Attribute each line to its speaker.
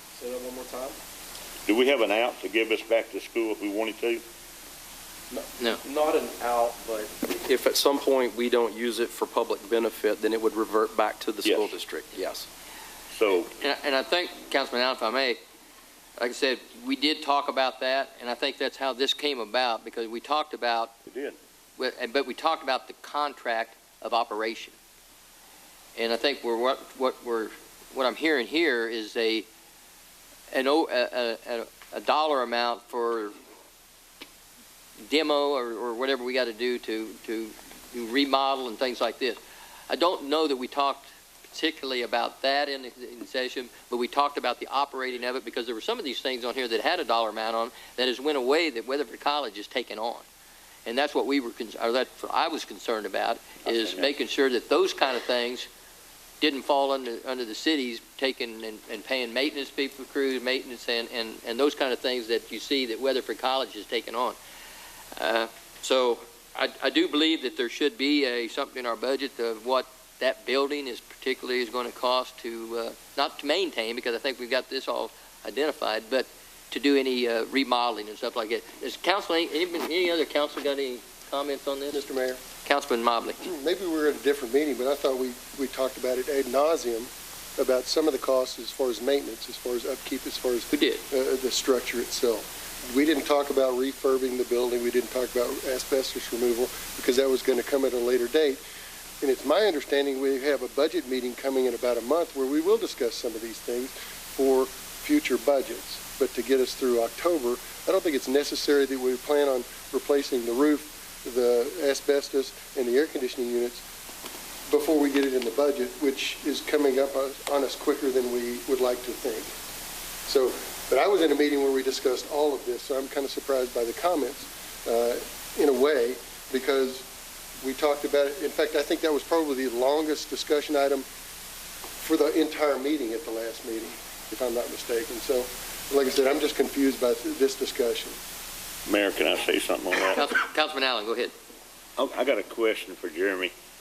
Speaker 1: Say that one more time?
Speaker 2: Do we have an out to give us back to school if we wanted to?
Speaker 1: Not an out, but if at some point we don't use it for public benefit, then it would revert back to the
Speaker 2: Yes.
Speaker 1: school district, yes.
Speaker 2: So,
Speaker 3: And, and I think, Councilman Allen, if I may, like I said, we did talk about that, and I think that's how this came about, because we talked about,
Speaker 2: we did.
Speaker 3: but but we talked about the contract of operation. And I think we're, what, what we're, what I'm hearing here is a, an, o- a, a- a, a dollar amount for demo or, or whatever we gotta do to, to do remodel and things like this. I don't know that we talked particularly about that in, in session, but we talked about the operating of it because there were some of these things on here that had a dollar amount on 'em that has went away that Weatherford College has taken on. And that's what we were, con- or that's what I was concerned about, is
Speaker 2: Okay.
Speaker 3: making sure that those kind of things didn't fall under, under the cities taking and, and paying maintenance people, crews, maintenance and, and, and those kind of things that you see that Weatherford College has taken on. Uh, So I, I do believe that there should be a, something in our budget of what that building is particularly is going to cost to, uh, not to maintain, because I think we've got this all identified, but to do any uh, remodeling and stuff like that. Is council, any, any- any other council got any comments on this?
Speaker 4: Mr. Mayor,
Speaker 3: Councilman Mobley?
Speaker 4: Hmm, maybe we were at a different meeting, but I thought we, we talked about it ad nauseum about some of the costs as far as maintenance, as far as upkeep, as far as
Speaker 3: We did.
Speaker 4: uh, the structure itself. We didn't talk about refurbing the building, we didn't talk about asbestos removal, because that was going to come at a later date. And it's my understanding we have a budget meeting coming in about a month where we will discuss some of these things for future budgets. But to get us through October, I don't think it's necessary that we plan on replacing the roof, the asbestos, and the air conditioning units before we get it in the budget, which is coming up on- on us quicker than we would like to think. So, but I was in a meeting where we discussed all of this, so I'm kind of surprised by the comments, uh, in a way, because we talked about it, in fact, I think that was probably the longest discussion item for the entire meeting at the last meeting, if I'm not mistaken. So, like I said, I'm just confused by th- this discussion.
Speaker 2: Mayor, can I say something on that?
Speaker 3: Council- Councilman Allen, go ahead.
Speaker 2: Oh, I I got a question for Jeremy.